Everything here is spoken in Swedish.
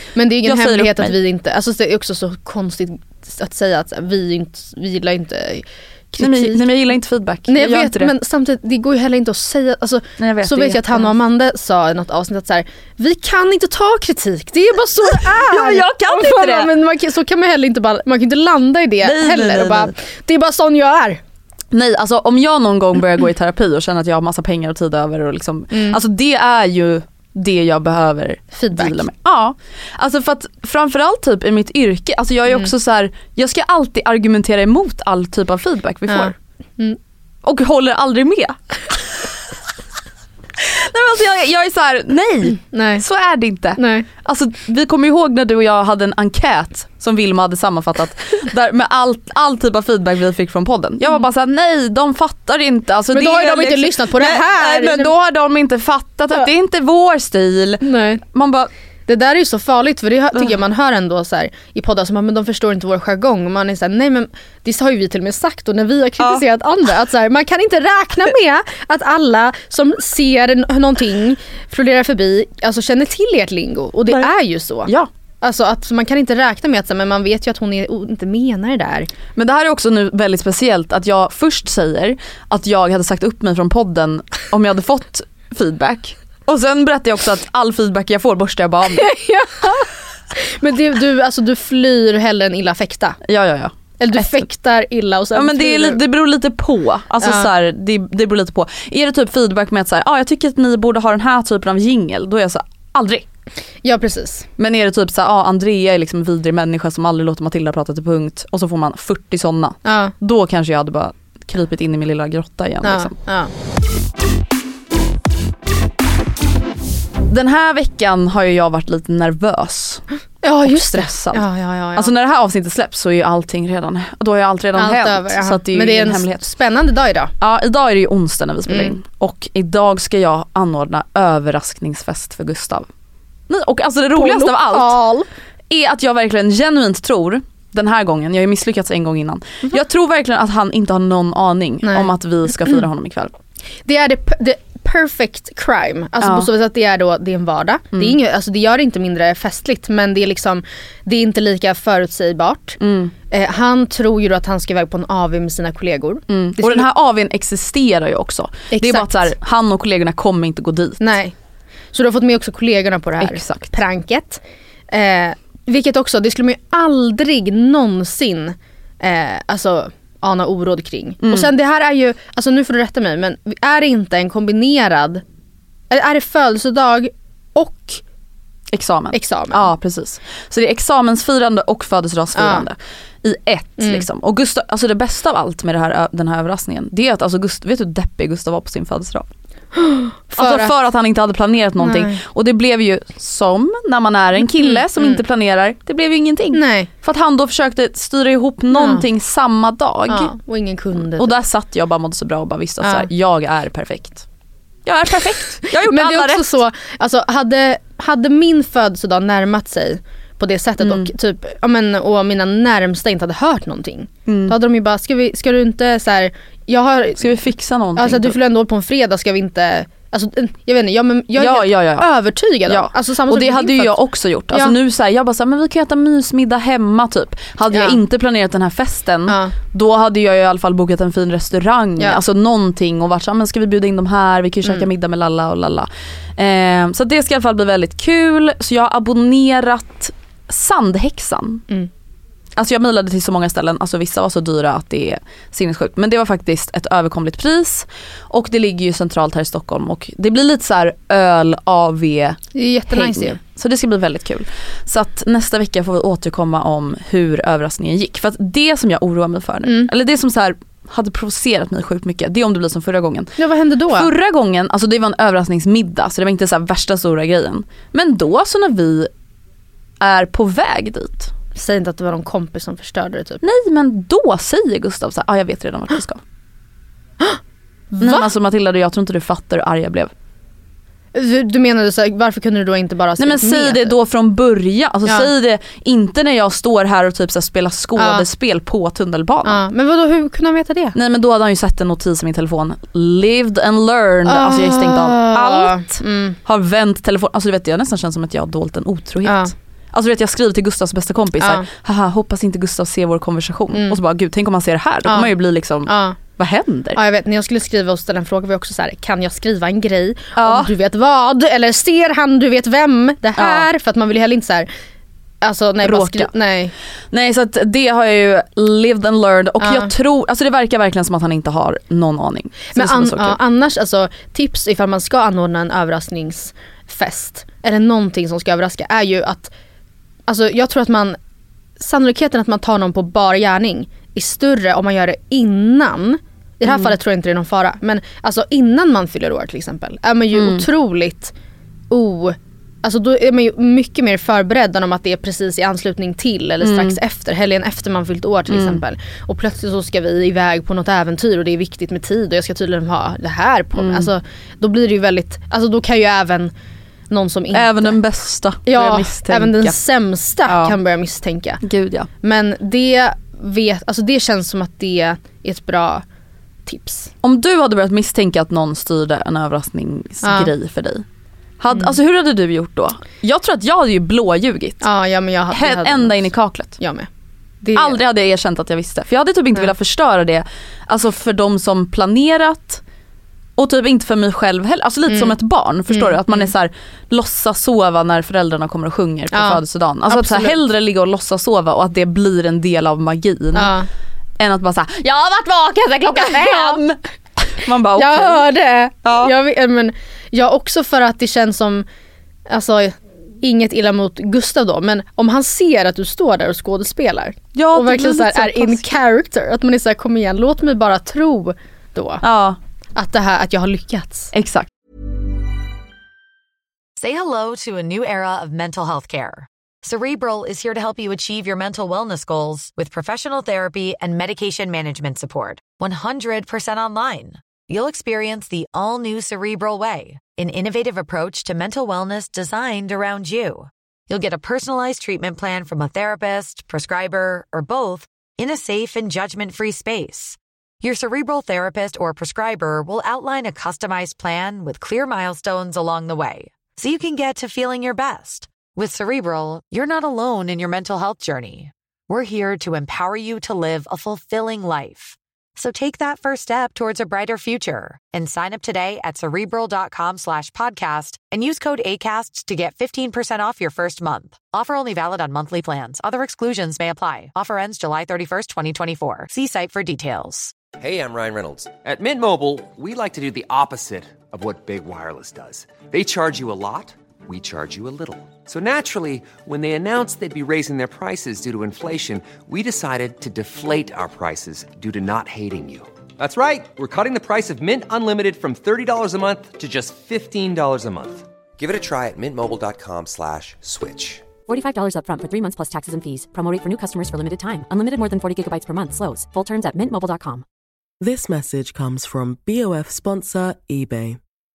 Men det är ingen jag hemlighet att vi inte, alltså det är också så konstigt att säga att vi, inte, vi gillar inte kritik. Nej men, nej men jag gillar inte feedback. Nej, jag gör vet men samtidigt det går ju heller inte att säga, alltså, Nej, jag vet, så vet jag att han och. Amanda sa i något avsnitt att så här, vi kan inte ta kritik, det är bara så det är. Ja, jag kan inte det. Men man, så kan man heller inte bara, man kan inte landa i det Nej, nej, heller nej, och bara, nej. det är bara sån jag är. Nej alltså om jag någon gång börjar gå i terapi och känner att jag har massa pengar och tid över och liksom, alltså det är ju det jag behöver Feedback. deala med. Ja, alltså för att framförallt typ i mitt yrke, alltså jag är Mm. också så här, jag ska alltid argumentera emot all typ av feedback vi Ja. får. Mm. Och håller aldrig med. Nej alltså jag, jag är så här, nej Nej. så är det inte. Nej. Alltså vi kommer ihåg när du och jag hade en enkät som Vilma hade sammanfattat där med all, all typ av feedback vi fick från podden. Jag var bara såhär, nej de fattar inte. Alltså, Men då har de inte lyssnat på det här. Nej men då har de inte fattat att det är inte vår stil. Nej. Man bara, Det där är ju så farligt för det tycker jag man hör ändå så här, i poddar som men de förstår inte vår jargong. Och Man är såhär, nej men det har ju vi till och med sagt och när vi har kritiserat andra att så här, man kan inte räkna med att alla som ser någonting florera förbi alltså känner till ert lingo och det Nej. är ju så. ja. Alltså att man kan inte räkna med att så här, men man vet ju att hon är, inte menar det där. Men det här är också nu väldigt speciellt att jag först säger att jag hade sagt upp mig från podden om jag hade fått feedback. Och sen berättar jag också att all feedback jag får borstar jag bara av mig. Men det, du, alltså, du flyr hellre än illa fäkta. Ja ja ja. Eller du fäktar illa och sen Ja men det, är, li- det beror lite på. Alltså Ja. så här, det, det beror lite på. Är det typ feedback med att säga, ah, jag tycker att ni borde ha den här typen av jingel, då är jag så här, aldrig. Ja precis. Men är det typ så här, ah, Andrea är liksom en vidrig människa som aldrig låter Matilda prata till punkt och så får man 40 sådana. Ja. Då kanske jag hade bara krypit in i min lilla grotta igen. Ja, Liksom. ja. Den här veckan har ju jag varit lite nervös. ja just stressad. det. Ja, ja, ja. Alltså när det här avsnittet släpps så är ju allting redan, då har ju allt redan Allt hänt. över, så det är Men det är en hemlighet. spännande dag idag. Ja idag är det ju onsdag när vi spelar Mm. in och idag ska jag anordna överraskningsfest för Gustav. Och alltså det roligaste av allt är att jag verkligen genuint tror den här gången, jag har ju misslyckats en gång innan. Jag tror verkligen att han inte har någon aning Mhm. Nej. om att vi ska fira honom ikväll. Det är det, det perfect crime. Alltså Ja. Mm. på så vis att det är då, det är en vardag. Det, är inget, alltså det gör det inte mindre festligt men det är liksom, det är inte lika förutsägbart. Mm. Eh, han tror ju då att han ska iväg på en AV med sina kollegor. Det Och den här AWn existerar ju också. Det är bara att så här, han och kollegorna kommer inte gå dit. Nej. Så du har fått med också kollegorna på det här Exakt. pranket. Eh, vilket också, det skulle man ju aldrig någonsin eh, alltså, ana oråd kring. Mm. Och sen det här är ju, alltså nu får du rätta mig men är det inte en kombinerad, är det födelsedag och Examen. examen? Ja precis. Så det är examensfirande och födelsedagsfirande i ett Mm. liksom. Och Gustav, alltså det bästa av allt med här, den här överraskningen det är att alltså Gust, vet du hur deppig Gustav var på sin födelsedag? För alltså för att han inte hade planerat någonting. Nej. Och det blev ju som när man är en kille som mm. inte planerar, det blev ju ingenting. Nej. För att han då försökte styra ihop någonting samma dag. Ja, och ingen kunde. Och där satt jag och bara mådde så bra och bara visste att Ja. så här, jag är perfekt. Jag är perfekt, jag har gjort Men det alla är också rätt. så, alltså hade, hade min födelsedag närmat sig på det sättet Mm. och typ, ja men och mina närmsta inte hade hört någonting. Mm. Då hade de ju bara, ska, vi, ska du inte så här, jag har, Ska vi fixa någonting? alltså du typ? fyller ändå på en fredag, ska vi inte, alltså jag vet inte, jag, men, jag är Ja, ja, ja. övertygad Ja. Alltså, och det hade ju jag också gjort. Alltså nu så här, jag bara såhär, men vi kan äta mysmiddag hemma typ. Hade jag Ja. inte planerat den här festen, då hade jag i alla fall bokat en fin restaurang, alltså någonting och varit såhär, men ska vi bjuda in de här, vi kan ju käka Mm. middag med Lalla och Lalla. Eh, så det ska i alla fall bli väldigt kul. Så jag har abonnerat Sandhäxan. Mm. Alltså jag mejlade till så många ställen, alltså vissa var så dyra att det är sinnessjukt. Men det var faktiskt ett överkomligt pris och det ligger ju centralt här i Stockholm och det blir lite så här öl, AV, Det är jättenice ju. Så det ska bli väldigt kul. Så att nästa vecka får vi återkomma om hur överraskningen gick. För att det som jag oroar mig för nu, Mm. eller det som så här hade provocerat mig sjukt mycket, det är om det blir som förra gången. Ja vad hände då? Förra gången, alltså det var en överraskningsmiddag så det var inte så värsta stora grejen. Men då så när vi är på väg dit, Säg inte att det var någon kompis som förstörde det typ. nej men då säger Gustav så här, ah, jag vet redan vart vi ska. Nej, men alltså Matilda jag tror inte du fattar hur arg jag blev. Du, du menade så här, varför kunde du då inte bara Nej men säg med det då från början, alltså Ja. säg det inte när jag står här och typ så här spelar skådespel på tunnelbanan. Ja, men vadå hur kunde han veta det? Nej men då hade han ju sett en notis i min telefon, lived and learned, alltså jag har stängt av allt. Mm. Har vänt telefon, alltså du vet jag nästan känns som att jag har dolt en otrohet. Alltså vet jag skriver till Gustavs bästa kompis Ja. haha hoppas inte Gustav ser vår konversation. Mm. Och så bara gud tänk om han ser det här, då Ja. kommer man ju bli liksom, Ja. vad händer? ja jag vet när jag skulle skriva och ställa en fråga var jag också så här: kan jag skriva en grej om du vet vad? Eller ser han du vet vem det här? För att man vill ju heller inte så här, alltså nej Råka. nej. Nej så att det har jag ju lived and learned och Ja. jag tror, alltså det verkar verkligen som att han inte har någon aning. Men an, kul. annars alltså tips ifall man ska anordna en överraskningsfest eller någonting som ska överraska är ju att Alltså jag tror att man Sannolikheten att man tar någon på bar gärning är större om man gör det innan I det här Mm. fallet tror jag inte det är någon fara men alltså innan man fyller år till exempel är man ju Mm. otroligt o Alltså då är man ju mycket mer förberedd än om att det är precis i anslutning till eller strax Mm. efter, helgen efter man fyllt år till exempel. Och plötsligt så ska vi iväg på något äventyr och det är viktigt med tid och jag ska tydligen ha det här på Mm. mig. Alltså då blir det ju väldigt, alltså då kan ju även någon som inte Även den bästa Ja, misstänka. även den sämsta Ja. kan börja misstänka. Gud ja. Men det, vet, alltså det känns som att det är ett bra tips. Om du hade börjat misstänka att någon styrde en överraskningsgrej för dig. Hade, Alltså hur hade du gjort då? Jag tror att jag hade ju blåljugit. Ja, ja men jag hade, jag hade ända in i kaklet. Jag med. Det, Aldrig hade jag erkänt att jag visste. För jag hade typ inte Nej. velat förstöra det, alltså för de som planerat och typ inte för mig själv heller. Alltså lite Mm. som ett barn, förstår Mm, du? Att man är mm. så här, låtsas sova när föräldrarna kommer och sjunger på Ja, födelsedagen. Alltså att så här, hellre ligga och låtsas sova och att det blir en del av magin. Ja. Än att bara säga jag har varit vaken sedan klockan fem. Man bara okej. Jag hörde! Ja. Jag, men, ja också för att det känns som, alltså inget illa mot Gustav då, men om han ser att du står där och skådespelar Ja, och det verkligen så här, är in character, att man är såhär kom igen låt mig bara tro då Ja, att det här, att jag har lyckats. exakt. Say hello to a new era of mental health care. Cerebral is here to help you achieve your mental wellness goals with professional therapy and medication management support. 100% online. You'll experience the all new Cerebral Way, an innovative approach to mental wellness designed around you. You'll get a personalized treatment plan from a therapist, prescriber, or both in a safe and judgment free space. Your cerebral therapist or prescriber will outline a customized plan with clear milestones along the way so you can get to feeling your best. With Cerebral, you're not alone in your mental health journey. We're here to empower you to live a fulfilling life. So take that first step towards a brighter future and sign up today at cerebral.com slash podcast and use code ACAST to get 15% off your first month. Offer only valid on monthly plans. Other exclusions may apply. Offer ends July 31st, 2024. See site for details. Hey, I'm Ryan Reynolds. At Mint Mobile, we like to do the opposite of what Big Wireless does. They charge you a lot, we charge you a little. So naturally, when they announced they'd be raising their prices due to inflation, we decided to deflate our prices due to not hating you. That's right. We're cutting the price of Mint Unlimited from $30 a month to just $15 a month. Give it a try at mintmobile.com slash switch. $45 upfront for three months plus taxes and fees. Promo for new customers for limited time. Unlimited more than 40 gigabytes per month. Slows. Full terms at mintmobile.com. This message comes from BOF sponsor eBay.